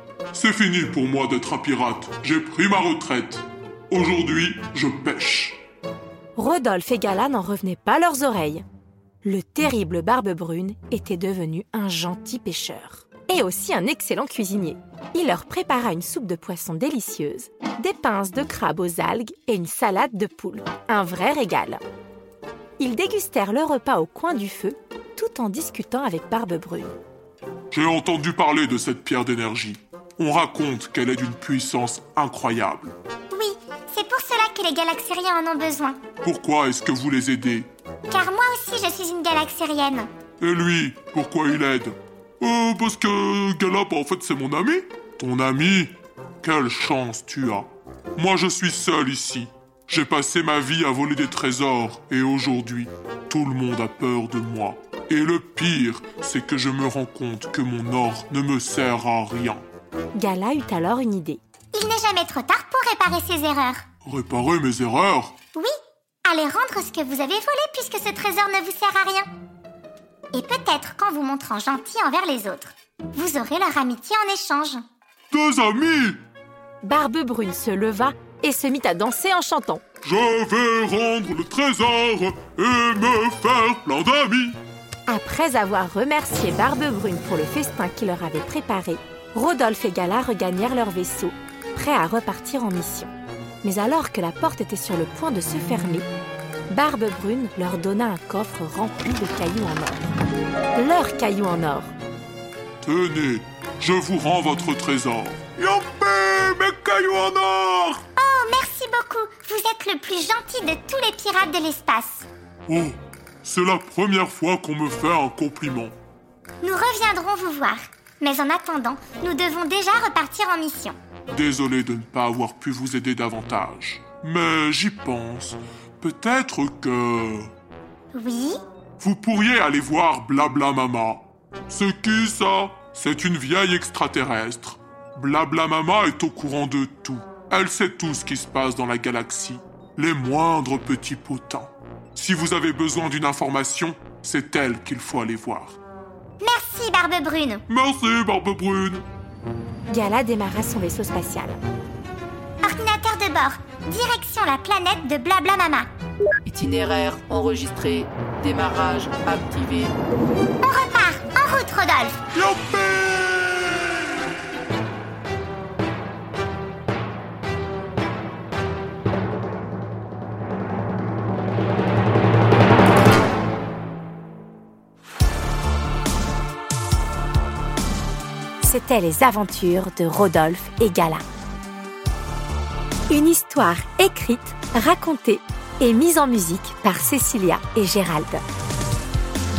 C'est fini pour moi d'être un pirate, j'ai pris ma retraite. Aujourd'hui, je pêche. Rodolphe et Gala n'en revenaient pas leurs oreilles. Le terrible Barbe Brune était devenu un gentil pêcheur et aussi un excellent cuisinier. Il leur prépara une soupe de poisson délicieuse, des pinces de crabe aux algues et une salade de poule. Un vrai régal. Ils dégustèrent le repas au coin du feu tout en discutant avec Barbe Brune. J'ai entendu parler de cette pierre d'énergie. On raconte qu'elle est d'une puissance incroyable. Oui, c'est pour cela que les galaxériens en ont besoin. Pourquoi est-ce que vous les aidez Car moi aussi, je suis une galaxérienne. Et lui, pourquoi il aide Euh, parce que Galop, en fait, c'est mon ami. Ton ami Quelle chance tu as. Moi, je suis seul ici. J'ai passé ma vie à voler des trésors, et aujourd'hui, tout le monde a peur de moi. Et le pire, c'est que je me rends compte que mon or ne me sert à rien. Gala eut alors une idée. Il n'est jamais trop tard pour réparer ses erreurs. Réparer mes erreurs Oui, allez rendre ce que vous avez volé puisque ce trésor ne vous sert à rien. Et peut-être qu'en vous montrant gentil envers les autres, vous aurez leur amitié en échange. Deux amis Barbe Brune se leva et se mit à danser en chantant. Je vais rendre le trésor et me faire plein d'amis. Après avoir remercié Barbe Brune pour le festin qu'il leur avait préparé, Rodolphe et Gala regagnèrent leur vaisseau, prêts à repartir en mission. Mais alors que la porte était sur le point de se fermer, Barbe Brune leur donna un coffre rempli de cailloux en or. Leurs cailloux en or. Tenez, je vous rends votre trésor. Yopé, mes cailloux en or Oh, merci beaucoup. Vous êtes le plus gentil de tous les pirates de l'espace. Oh, c'est la première fois qu'on me fait un compliment. Nous reviendrons vous voir. Mais en attendant, nous devons déjà repartir en mission. Désolé de ne pas avoir pu vous aider davantage. Mais j'y pense. Peut-être que... Oui Vous pourriez aller voir Blabla Mama. C'est qui ça C'est une vieille extraterrestre. Blabla Mama est au courant de tout. Elle sait tout ce qui se passe dans la galaxie, les moindres petits potins. Si vous avez besoin d'une information, c'est elle qu'il faut aller voir. Merci, Barbe Brune. Merci, Barbe Brune. Gala démarra son vaisseau spatial. Ordinateur de bord, direction la planète de Blabla Mama. Itinéraire enregistré. Démarrage activé. On repart, en route, Rodolphe. Yopé C'était les aventures de Rodolphe et Gala. Une histoire écrite, racontée et mise en musique par Cécilia et Gérald.